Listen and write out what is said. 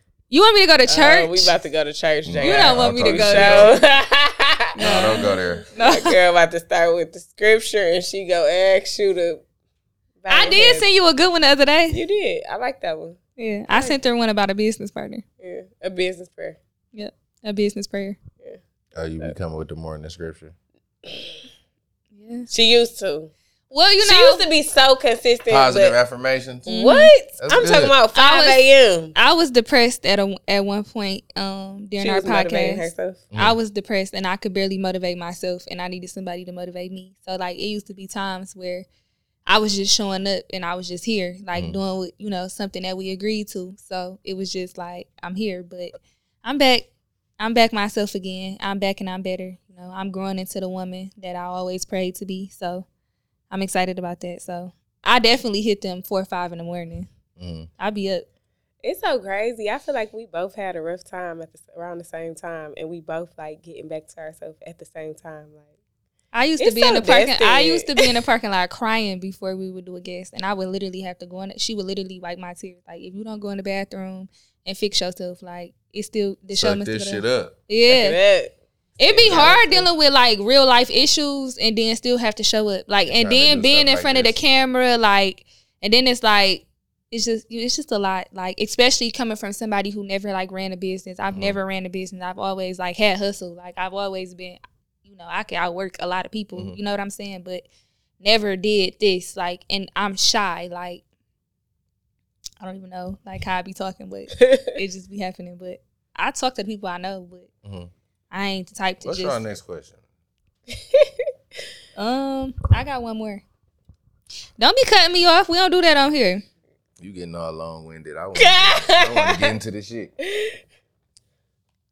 You want me to go to uh, church? Oh, we about to go to church, Jay. You don't want me to oh, go talk there. No, don't go there. that girl about to start with the scripture, and she go ask you to. I did send you a good one the other day. You did. I like that one. Yeah, I sent her one about a business partner. Yeah, a business prayer. Yep, a business prayer. Oh, you be coming with the more in the scripture. Yeah. She used to. Well, you know, she know, used to be so consistent. Positive affirmations. what? That's I'm good. talking about five was- a.m. I was depressed at a at one point um during She our was motivating podcast. herself. I was depressed and I could barely motivate myself and I needed somebody to motivate me. So like it used to be times where I was just showing up and I was just here, like Mm. doing what- you know, something that we agreed to. So it was just like I'm here, but I'm back. I'm back myself again. I'm back and I'm better. You know, I'm growing into the woman that I always prayed to be. So I'm excited about that. So I definitely hit them four or five in the morning. Mm. I'll be up. It's so crazy. I feel like we both had a rough time at the around the same time, and we both like getting back to ourselves at the same time. Like I used to It's be in the parking. I used to be in the parking lot crying before we would do a guest, and I would literally have to go in. She would literally wipe my tears. Like if you don't go in the bathroom and fix yourself, like it's still the show Suck must this go shit down. up. Yeah, it'd be hard dealing with like real life issues and then still have to show up. Like and then being in like front of the camera, like and then it's like. It's just it's just a lot, like especially coming from somebody who never like ran a business. I've Mhm. never ran a business. I've always like had hustle. Like I've always been you know, I can outwork a lot of people. Mhm. You know what I'm saying? But never did this. Like, and I'm shy. Like, I don't even know like how I be talking, but it just be happening. But I talk to the people I know, but Mhm. I ain't the type to What's just. our next question? Um, I got one more. Don't be cutting me off. We don't do that on here. You getting all long winded. I want I to get into the shit.